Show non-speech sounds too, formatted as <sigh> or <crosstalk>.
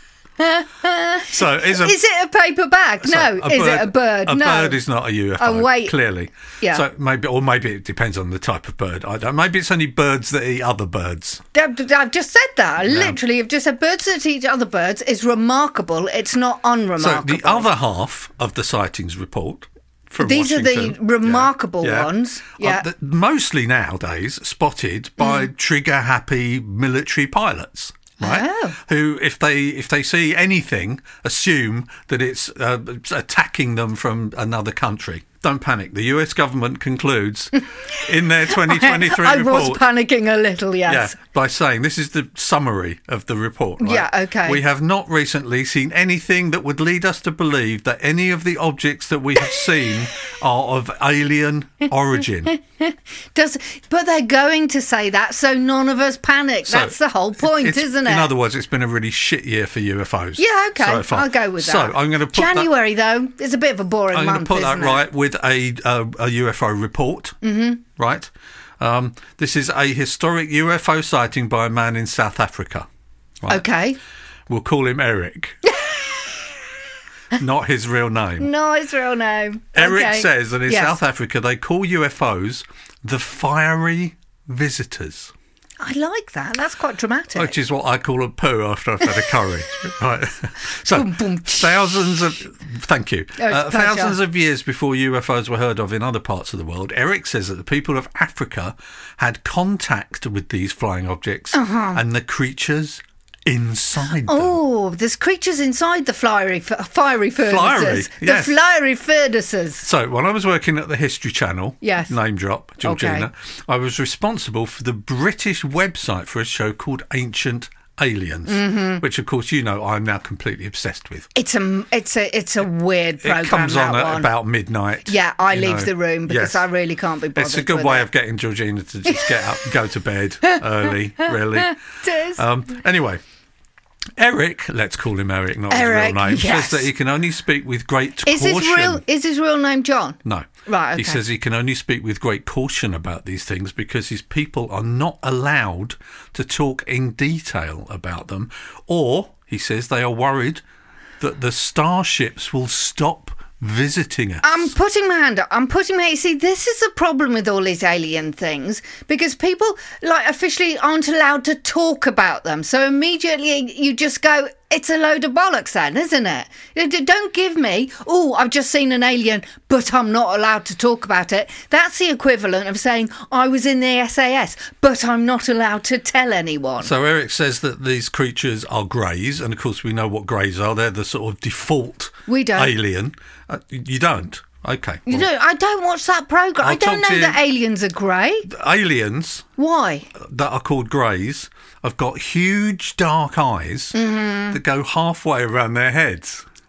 So is <laughs> a Is it a paper bag? So no. is it a bird? A no. bird is not a UFO. A wait- Clearly. Yeah. So maybe, or maybe it depends on the type of bird. I don't. Maybe it's only birds that eat other birds. I've I've just said that. I Literally, I've just said birds that eat other birds is remarkable. It's not So unremarkable. the other half of the sightings report. From These are the Washington- Uh, remarkable ones. Yeah. Mm. th- mostly nowadays spotted by trigger happy military pilots. Right, Oh. who if they if they see anything, assume that it's uh, attacking them from another country. Don't panic. The US <laughs> government concludes in their <laughs> 2023 I report. was panicking a little, Yeah, yes. by saying this is the summary of the report. right? Yeah, okay. We have not recently seen anything that would lead us to believe that any of the objects that we have <laughs> seen are of alien origin. Does but they're going to say that, so none of us panic. So, That's the whole point, It's- isn't it? In other words, it's been a really shit year for UFOs. yeah, okay. so far. I'll go with that. So I'm going to put that- January though is a bit of a boring I'm going to month. put that isn't it? right with a uh, a UFO report. Mm-hmm. Right. Um, this is a historic UFO sighting by a man in South Africa. Right. Okay. We'll call him Eric. Not his real name. No, it's real name. Eric Okay. says that in Yes. South Africa they call UFOs the fiery visitors, I like that. That's quite dramatic. which is what I call a poo after I've had a curry. <laughs> right. So boom. thousands of thank you. Oh, it's a Uh, pleasure. thousands of years before UFOs were heard of in other parts of the world, Eric says that the people of Africa had contact with these flying objects and the creatures inside them. Uh-huh. Oh, there's creatures inside the fiery, f- fiery furnaces. the yes. fiery furnaces. So, when I was working at the History Channel, Yes. name drop, Georgina, Okay. I was responsible for the British website for a show called Ancient Aliens, Mm-hmm. which, of course, you know, I'm now completely obsessed with. It's a, it's a, it's a weird program. it comes on that at one. about midnight. Yeah, I you leave know. the room because Yes. I really can't be bothered. It's a good with way it. of getting Georgina to just get up and go <laughs> to bed early, really. It is. Um, anyway, Eric, let's call him Eric, not his Eric, real name, yes. says that he can only speak with great Is caution. his real is his real name John? No. Right, okay. He says he can only speak with great caution about these things because his people are not allowed to talk in detail about them, or, he says, they are worried that the starships will stop visiting us. I'm putting my hand up. I'm putting my. You see, this is the problem with all these alien things because people like officially aren't allowed to talk about them. So immediately you just go, "It's a load of bollocks," then, isn't it? You d- Don't give me. Oh, I've just seen an alien, but I'm not allowed to talk about it. That's the equivalent of saying I was in the SAS, but I'm not allowed to tell anyone. So Eric says that these creatures are greys, and of course we know what greys are. They're the sort of default We don't. alien. Uh, you don't. Okay. you Well, know, I don't watch that program. I'll I don't talk to know you- that aliens are grey. aliens Why? that are called greys have got huge dark eyes Mm-hmm. that go halfway around their heads,